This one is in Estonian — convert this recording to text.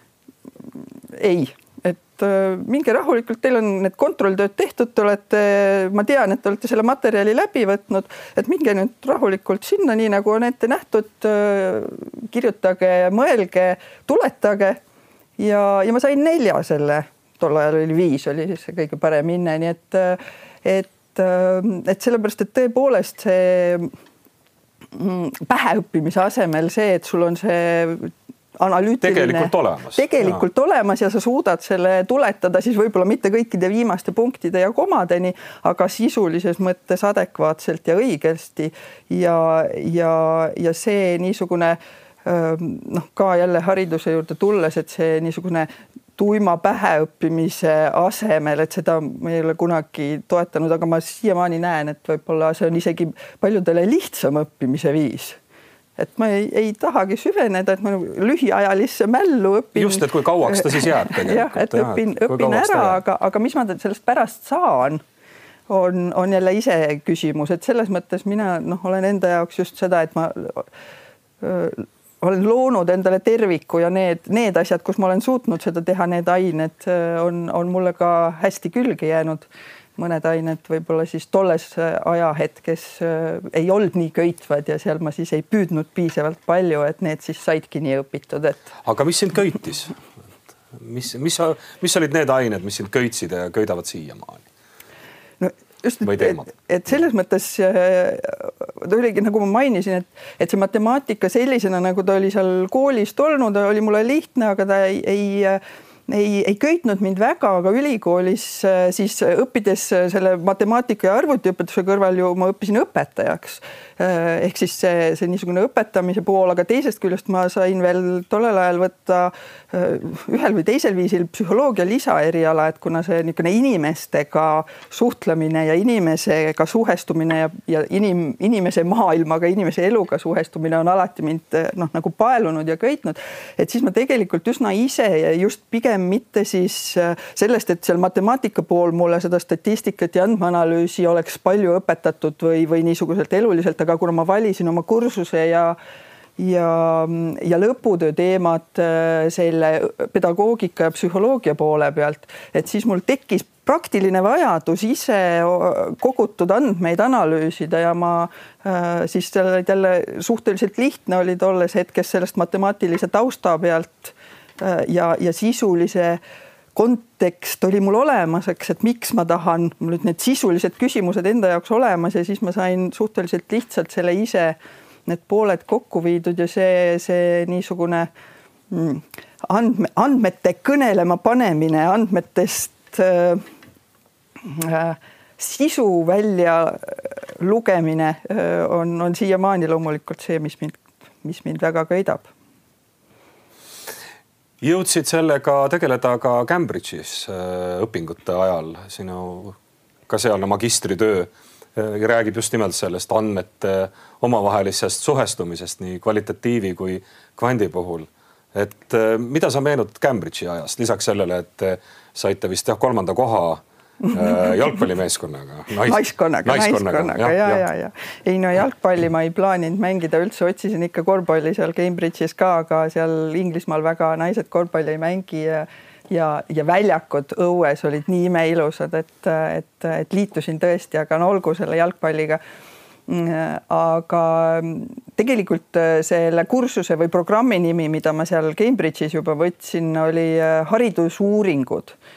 ei, et äh, minge rahulikult, teil on need kontrolltööd tehtud, te olete, ma tean, et te olete selle materjali läbi võtnud, et minge nüüd rahulikult sinna, nii nagu on ette nähtud. Äh, kirjutage, mõelge, tuletage ja, ja ma sain nelja selle, tol ajal oli viis, oli siis see kõige parem hinne, nii et, et, et sellepärast, et tõepoolest see mm, päheõppimise asemel see, et sul on see analüütiline. tegelikult olemas. tegelikult ja. olemas ja sa suudad selle tuletada siis võib-olla mitte kõikide viimaste punktide ja komadeni, aga sisulises mõttes adekvaatselt ja õigesti. ja, ja, ja see niisugune noh, ka jälle hariduse juurde tulles, et see niisugune tuima päheõppimise asemel, et seda ma ei ole kunagi toetanud, aga ma siiamaani näen, et võib-olla see on isegi paljudele lihtsam õppimise viis et ma ei, ei tahagi süveneda, et ma lühiajalisse mällu õpin. just, et kui kauaks ta siis jääb tegelikult. jah, et õpin, õpin ära, aga, aga mis ma sellest pärast saan, on, on jälle iseküsimus, et selles mõttes mina noh, olen enda jaoks just seda, et ma öö, olen loonud endale terviku ja need, need asjad, kus ma olen suutnud seda teha, need ained on, on mulle ka hästi külge jäänud mõned ained võib-olla siis tolles äh, ajahetkes äh, ei olnud nii köitvad ja seal ma siis ei püüdnud piisavalt palju, et need siis saidki nii õpitud, et. aga mis sind köitis? mis, mis, mis olid need ained, mis sind köitsid ja köidavad siiamaani? no just, et, et selles mõttes äh, ta oligi nagu ma mainisin, et, et see matemaatika sellisena, nagu ta oli seal koolist olnud, oli mulle lihtne, aga ta ei, ei ei, ei köitnud mind väga, aga ülikoolis äh, siis õppides äh, selle matemaatika ja arvutiõpetuse kõrval ju ma õppisin õpetajaks. Äh, ehk siis see, see niisugune õpetamise pool, aga teisest küljest ma sain veel tollel ajal võtta ühel või teisel viisil psühholoogia lisaeriala, et kuna see niisugune inimestega suhtlemine ja inimesega suhestumine ja, ja inim, inimese maailmaga, inimese eluga suhestumine on alati mind noh, nagu paelunud ja köitnud, et siis ma tegelikult üsna ise just pigem mitte siis äh, sellest, et seal matemaatika pool mulle seda statistikat ja andmeanalüüsi oleks palju õpetatud või, või niisuguselt eluliselt, aga kuna ma valisin oma kursuse ja ja, ja lõputöö teemad äh, selle pedagoogika ja psühholoogia poole pealt, et siis mul tekkis praktiline vajadus ise kogutud andmeid analüüsida ja ma siis jälle suhteliselt lihtne oli tolles hetkes sellest matemaatilise tausta pealt ja, ja sisulise kontekst oli mul olemas, eks, et miks ma tahan, mul olid need sisulised küsimused enda jaoks olemas ja siis ma sain suhteliselt lihtsalt selle ise need pooled kokku viidud ja see, see niisugune mm, andme, andmete kõnelema panemine, andmetest äh, äh, sisu välja lugemine äh, on, on siiamaani loomulikult see, mis mind, mis mind väga köidab jõudsid sellega tegeleda ka Cambridge'is äh, õpingute ajal, sinu ka sealne magistritöö äh, räägib just nimelt sellest andmete omavahelisest suhestumisest nii kvalitatiivi kui kvandi puhul. et äh, mida sa meenutad Cambridge'i ajast, lisaks sellele, et saite vist jah kolmanda koha jalgpallimeeskonnaga. Nais,. naiskonnaga, naiskonnaga ja, ja, ja, ja ei no jalgpalli ma ei plaaninud mängida üldse, otsisin ikka korvpalli seal Cambridge'is ka, aga seal Inglismaal väga naised korvpalli ei mängi ja ja, ja väljakud õues olid nii imeilusad, et, et, et liitusin tõesti, aga no olgu selle jalgpalliga. Aga tegelikult selle kursuse või programmi nimi, mida ma seal Cambridge'is juba võtsin, oli haridusuuringud